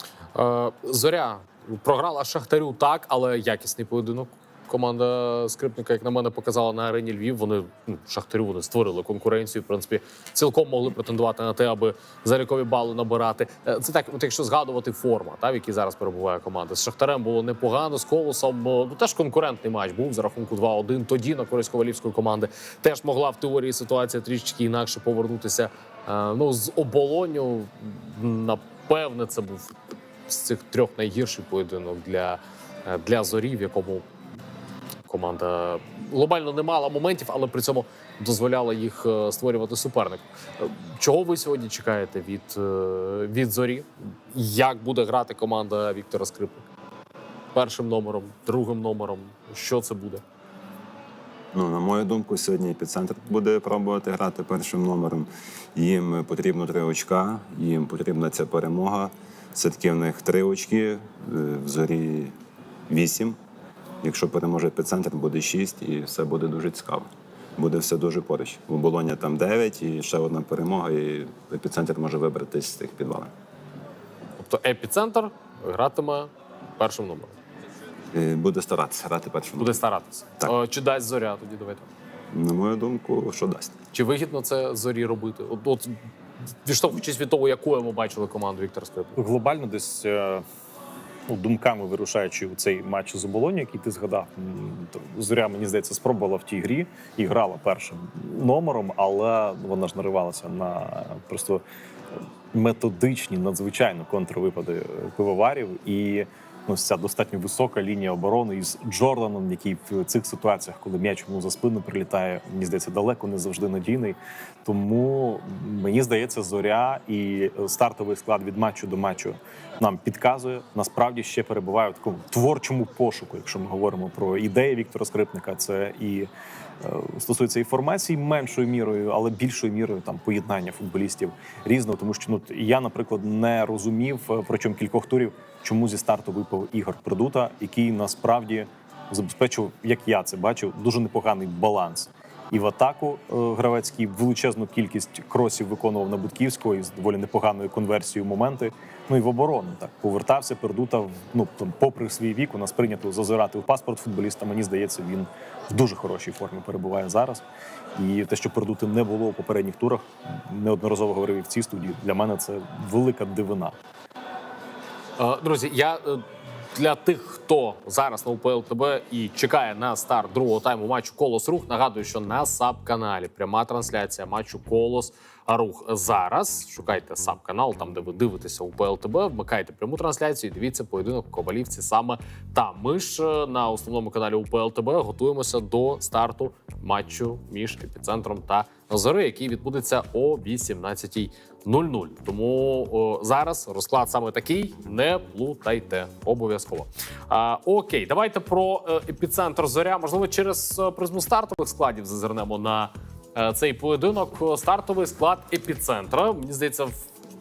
Е, Зоря програла Шахтарю так, але якісний поєдинок. Команда скрипника, як на мене, показала на арені Львів. Вони ну, Шахтарю вони створили конкуренцію. В принципі, цілком могли претендувати на те, аби залікові бали набирати. Е, Це так, от якщо згадувати форма, та, в якій зараз перебуває команда. З Шахтарем було непогано, з колосом ну, теж конкурентний матч був за рахунку 2-1. Тоді на користь ковалівської команди теж могла в теорії ситуація трішечки інакше повернутися. Е, Ну з оболоню, напевне, це був з цих трьох найгірший поєдинок для, е, для зорі, якому команда глобально не мала моментів, але при цьому дозволяла їх е, створювати суперник. Е, Чого ви сьогодні чекаєте від, е, від зорі? Як буде грати команда Віктора Скрипника? Першим номером, другим номером. Що це буде? Ну, на мою думку, сьогодні епіцентр буде пробувати грати першим номером. Їм потрібно три очка, їм потрібна ця перемога. Все-таки в них три очки, в зорі вісім. Якщо переможе епіцентр, буде шість, і все буде дуже цікаво. Буде все дуже поруч. У Болоня там 9 і ще одна перемога, і епіцентр може вибратись з тих підвалів. Тобто епіцентр гратиме першим номером. Е, Буде старатися грати першим Буде старатися. Так. Е, Чи дасть зоря тоді давайте? На мою думку, що дасть. Чи вигідно це зорі робити? От, от відштовхуючись від того, якою ми бачили команду Віктора Скрипника. глобально десь е, ну, думками вирушаючи у цей матч з оболоні, який ти згадав, зоря, мені здається, спробувала в тій грі і грала першим номером, але вона ж наривалася на просто методичні, надзвичайно контрвипади е, пивоварів. І ну, ця достатньо висока лінія оборони із Джорданом, який в цих ситуаціях, коли м'яч йому за спину прилітає, мені здається, далеко не завжди надійний. Тому мені здається, зоря і стартовий склад від матчу до матчу нам підказує. Насправді ще перебуває в такому творчому пошуку, якщо ми говоримо про ідеї Віктора Скрипника. Це і е, стосується і формації меншою мірою, але більшою мірою там поєднання футболістів різного. Тому що ну я, наприклад, не розумів е, протягом кількох турів, чому зі старту випав Ігор Продута, який насправді забезпечив, як я це бачив, дуже непоганий баланс. І в атаку е, гравецький величезну кількість кросів виконував на Будківського із доволі непоганою конверсією моменти. Ну і в оборону так повертався, пердута ну там, попри свій вік, у нас прийнято зазирати в паспорт футболіста. Мені здається, він в дуже хорошій формі перебуває зараз. І те, що пердути не було у попередніх турах, неодноразово говорив і в цій студії. Для мене це велика дивина. Е, Друзі, я е, для тих, хто зараз на УПЛ ТБ і чекає на старт другого тайму матчу Колос Рух. Нагадую, що на САП каналі пряма трансляція матчу Колос Рух зараз. Шукайте САП канал, там де ви дивитеся УПЛ ТБ, вмикайте пряму трансляцію. і Дивіться поєдинок Ковалівці саме там. Ми ж е, на основному каналі УПЛ ТБ готуємося до старту матчу між епіцентром та Зори, який відбудеться о 18.00. Тому о, зараз розклад саме такий. Не плутайте обов'язково. А, окей, давайте про е, епіцентр зоря. Можливо, через е, призму стартових складів зазирнемо на е, цей поєдинок. Стартовий склад епіцентра. Мені здається,